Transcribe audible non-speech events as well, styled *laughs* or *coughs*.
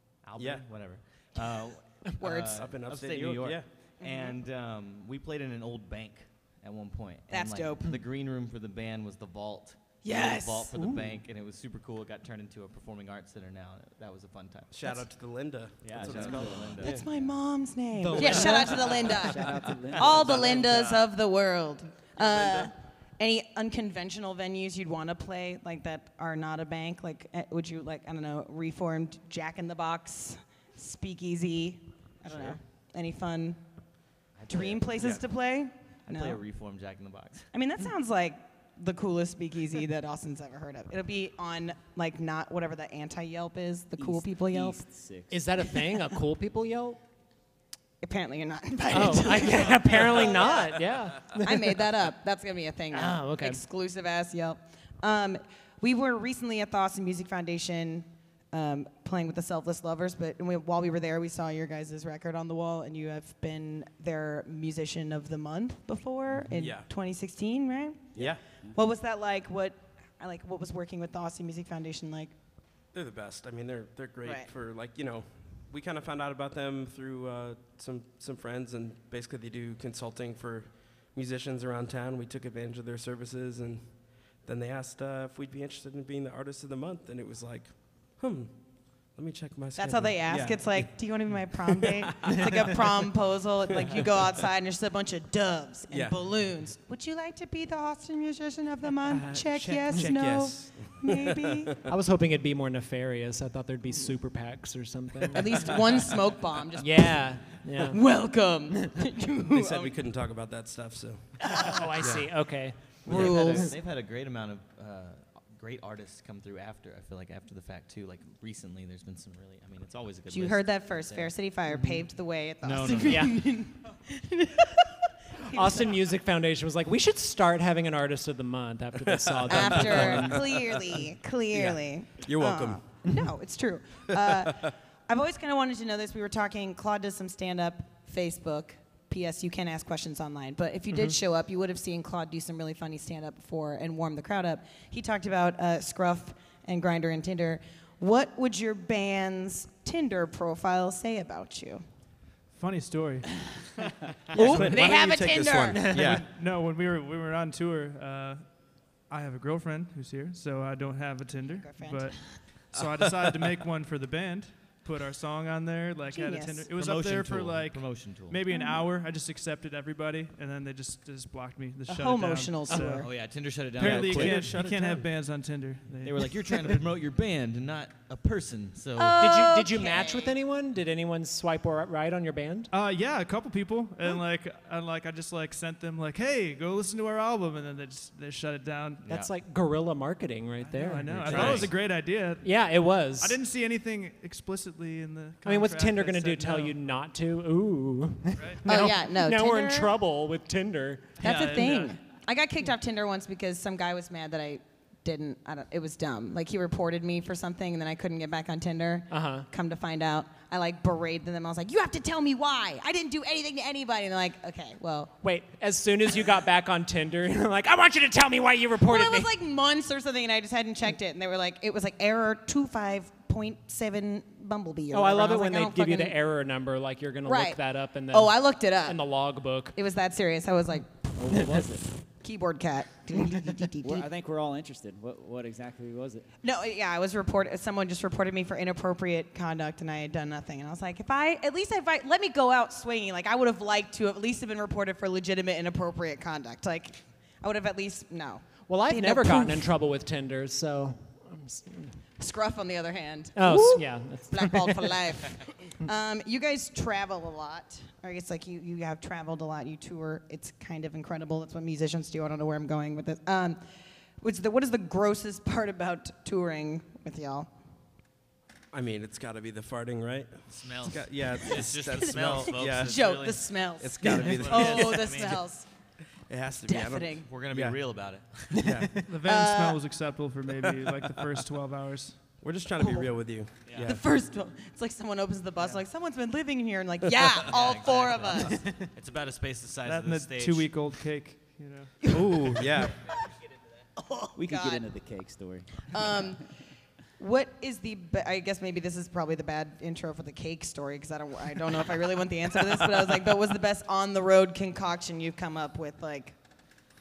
Albany, Yeah. *laughs* whatever. Uh, Words. Up in upstate New York, Mm-hmm. And um, we played in an old bank at one point. and, That's like, dope. The green room for the band was the vault. We had a Yes. vault for the bank, and it was super cool. It got turned into a performing arts center now. and That was a fun time. Shout out to the Linda. Yeah, that's what it's shout out called. to Linda. That's my mom's name. The yeah, shout out to the Shout Linda. out to Linda. All the Lindas of the world. Uh, any unconventional venues you'd want to play, like that are not a bank? Like, eh, would you like I don't know, reformed Jack in the Box, Speakeasy? I don't know. Any fun I'd play dream a- places Yeah. to play? I'd play a reformed Jack in the Box. I mean, that sounds like the coolest speakeasy that Austin's ever heard of. It'll be on like not whatever the anti Yelp is, the *laughs* cool East- people Yelp. East six. Is that a thing? A cool people yell? Apparently, you're *laughs* not invited. *laughs* Oh, *laughs* I, apparently *laughs* not. Yeah. I made that up. That's gonna be a thing. Now. Oh, okay. Exclusive ass Yelp. Um, we were recently at the Austin Music Foundation um, playing with the Selfless Lovers, but we, while we were there, we saw your guys' record on the wall, and you have been their musician of the month before in Yeah. 2016, right? Yeah. What was that like? What I like what was working with the Austin Music Foundation like? They're the best. I mean, they're they're great Right. for like you know. We kind of found out about them through uh, some some friends, and basically they do consulting for musicians around town. We took advantage of their services, and then they asked uh, if we'd be interested in being the artist of the month, and it was like, hmm, let me check my. That's how they ask. It's like, do you want to be my *laughs* prom date? it's like a promposal. It's like you go outside and there's just a bunch of doves and Yeah. Uh, balloons. Would you like to be the Austin musician of the month? check, yes, check no, yes. maybe. *laughs* I was hoping it'd be more nefarious. I thought there'd be super PACs or something. At least one smoke bomb. *laughs* Just *laughs* yeah. Yeah. *laughs* welcome. *laughs* Oh. they said we couldn't talk about that stuff, so Oh, I see. Okay. They've had, a, Rules. they've had a great amount of uh, great artists come through after. I feel like after the fact too. Like recently, there's been some really. I mean, it's always a good. you list heard that first. there. Fair City Fire Mm-hmm. paved the way at the No, Austin. no, yeah. *laughs* Austin Music Foundation was like, we should start having an artist of the month after they saw *laughs* them. After clearly, clearly. you're welcome. No, it's true. Uh, *laughs* I've always kind of wanted to know this. We were talking, Claude does some stand up, Facebook. P.S. You can ask questions online, but if you did show up, you would have seen Claude do some really funny stand up before and warm the crowd up. He talked about uh, Scruff and Grinder and Tinder. What would your band's Tinder profile say about you? Funny story. *coughs* Oh, Clint, they why don't have you a take this Tinder. one? Yeah. No, when we were we were on tour, uh, I have a girlfriend who's here, so I don't have a Tinder. Girlfriend. But *laughs* so I decided to make one for the band. Put our song on there, like had Genius. Mm-hmm. a Tinder. It was up there for like promotion tool. maybe an hour. I just accepted everybody, and then they just just blocked me. They A shut it down. homotional So tour. Oh yeah, Tinder shut it down. Apparently, real you quick. *laughs* can't, Shut you it can't have down. bands on Tinder. They were like, "You're trying to promote your band and not a person." So Oh, Did you did you match Okay. with anyone? Did anyone swipe or right on your band? Uh, yeah, a couple people, and like, and like, I just like sent them like, "Hey, go listen to our album," and then they just they shut it down. That's like guerrilla marketing right there. Yeah, I know. I You're thought it was a trying. great idea. Yeah, it was. I didn't see anything explicitly in the. I mean, what's contract Tinder that going to do? said Tell no. you not to? Ooh. Oh, yeah, *laughs* no. *laughs* Now we're in Tinder- trouble with Tinder. That's Yeah, a and, thing. uh, I got kicked off Tinder once because some guy was mad that I didn't. I don't, it was dumb. Like he reported me for something and then I couldn't get back on Tinder. Uh-huh. Come to find out, I like berated them. I was like, "You have to tell me why. I didn't do anything to anybody." And they're like, "Okay, well." Wait, as soon as you got back on Tinder, *laughs* you're like, I want you to tell me why you reported Well, it was me. like months or something, and I just hadn't checked it. And they were like, "It was like error two five point seven bumblebee." Or oh, I whatever. love And it was when like, they I don't give you the fucking- error number, like you're going to Right. look that up in the, Oh, I looked it up. in the logbook. It was that serious. I was like, what was it? *laughs* "Keyboard cat." We're, I think we're all interested. What, what exactly was it? No, uh, yeah, I was report. Someone just reported me for inappropriate conduct, and I had done nothing. And I was like, if I at least if I let me go out swinging, like I would have liked to have at least have been reported for legitimate inappropriate conduct. Like, I would have at least no. Well, I've They know never gotten proof. in trouble with Tinder, so. I'm s- Scruff, on the other hand, Oh, s- yeah. that's- blackballed for life. Um, you guys travel a lot. I guess like you you have traveled a lot. You tour. It's kind of incredible. That's what musicians do. I don't know where I'm going with this. Um, what's the what is the grossest *laughs* part about touring with y'all? I mean, it's got to be the farting, right? smells. It's got, yeah, it's, It's just that the *laughs* smells, smell. folks. Yeah, It's Joke. really- *laughs* the smells. it's got to be the. Oh, the I mean- smells. It has to be. I don't- Deafening. We're gonna be Yeah. real about it. The van Uh, smell was acceptable for maybe like the *laughs* first 12 hours. We're just trying to be real with you. Yeah. The first one. It's like someone opens the bus, like, someone's been living in here, and *laughs* like, yeah, all four of *laughs* us. *laughs* It's about a space the size of That the and the stage. two-week-old cake. You know. Ooh, *laughs* yeah. We could Oh, God. get into the cake story. Um, what is the? Ba- I guess maybe this is probably the bad intro for the cake story because I don't. I don't know if I really want the answer to this, but I was like, but what's the best on the road concoction you've come up with? Like,